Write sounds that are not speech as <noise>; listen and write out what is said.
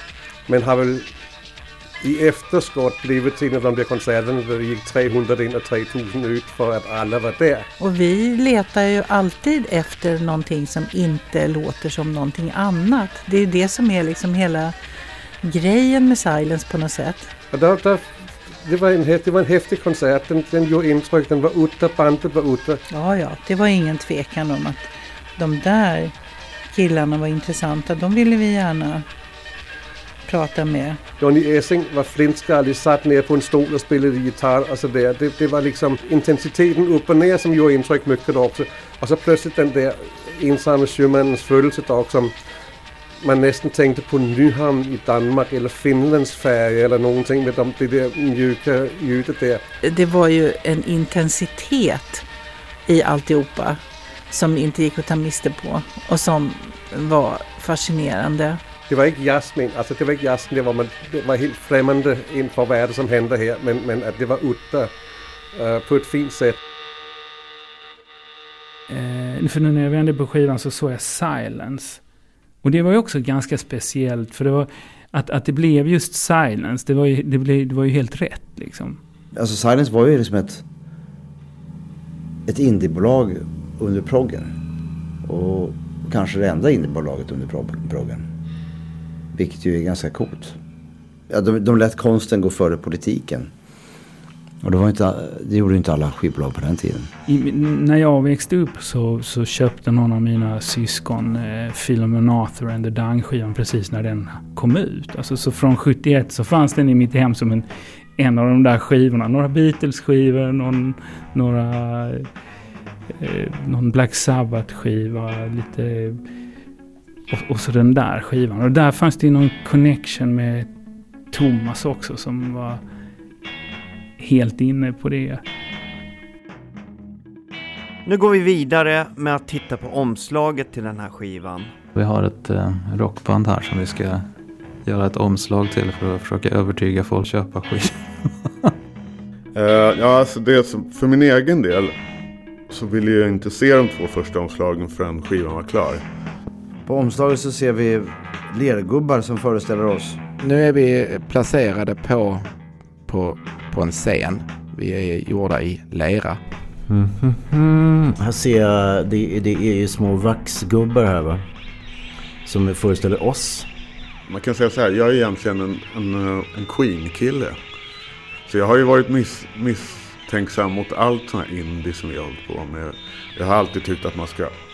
Men har väl i efterskott blivit en av de där konserterna där det gick 300 in och 3000 ut för att alla var där. Och vi letar ju alltid efter någonting som inte låter som någonting annat. Det är det som är liksom hela grejen med Silence på något sätt. Och där, där, det, var en, det var en häftig konsert, den, den gjorde intryck, den var ute, bandet var ute. Ja, ja, det var ingen tvekan om att de där killarna var intressanta. De ville vi gärna prata med. Johnny Essing var flintskallig, satt ner på en stol och spelade gitarr och sådär. Det, det var liksom intensiteten upp och ner som gjorde intryck mycket också. Och så plötsligt den där ensamma sjömannens födelsedag som man nästan tänkte på Nyhamn i Danmark eller Finlands färg eller någonting med de, det där mjuka ljudet där. Det var ju en intensitet i alltihopa som inte gick att ta miste på och som var fascinerande. Det var inte Jasmin, alltså det var inte Jasmin, det var, man, det var helt främmande inför vad är det som händer här. Men, men att det var ute uh, på ett fint sätt. Eh, för nu när jag vände på skivan så såg jag Silence. Och det var ju också ganska speciellt för det var att, att det blev just Silence, det var ju, det blev, det var ju helt rätt liksom. Alltså Silence var ju liksom ett, ett indiebolag under proggen. Och kanske det enda indiebolaget under proggen. Vilket ju är ganska coolt. Ja, de, de lät konsten gå före politiken. Och det, var inte, det gjorde inte alla skivbolag på den tiden. I, när jag växte upp så, så köpte någon av mina syskon eh, Philemon Arthur and the Dung-skivan precis när den kom ut. Alltså, så från 71 så fanns den i mitt hem som en, en av de där skivorna. Några Beatles-skivor, någon, några, eh, någon Black Sabbath-skiva, lite och, och, så den där skivan. Och där fanns det någon connection med Thomas också som var helt inne på det. Nu går vi vidare med att titta på omslaget till den här skivan. Vi har ett eh, rockband här som vi ska göra ett omslag till för att försöka övertyga folk att köpa skivan. <laughs> uh, ja, alltså det som, för min egen del så ville jag inte se de två första omslagen förrän skivan var klar. På omslaget så ser vi lergubbar som föreställer oss. Nu är vi placerade på, på, på en scen. Vi är gjorda i lera. Mm, mm, mm. Här ser jag, det, det är ju små vaxgubbar här va? Som föreställer oss. Man kan säga så här, jag är egentligen en, en, en Queen-kille. Så jag har ju varit miss, misstänksam mot allt sånt här indie som vi har hållit på med. Jag har alltid tyckt att man ska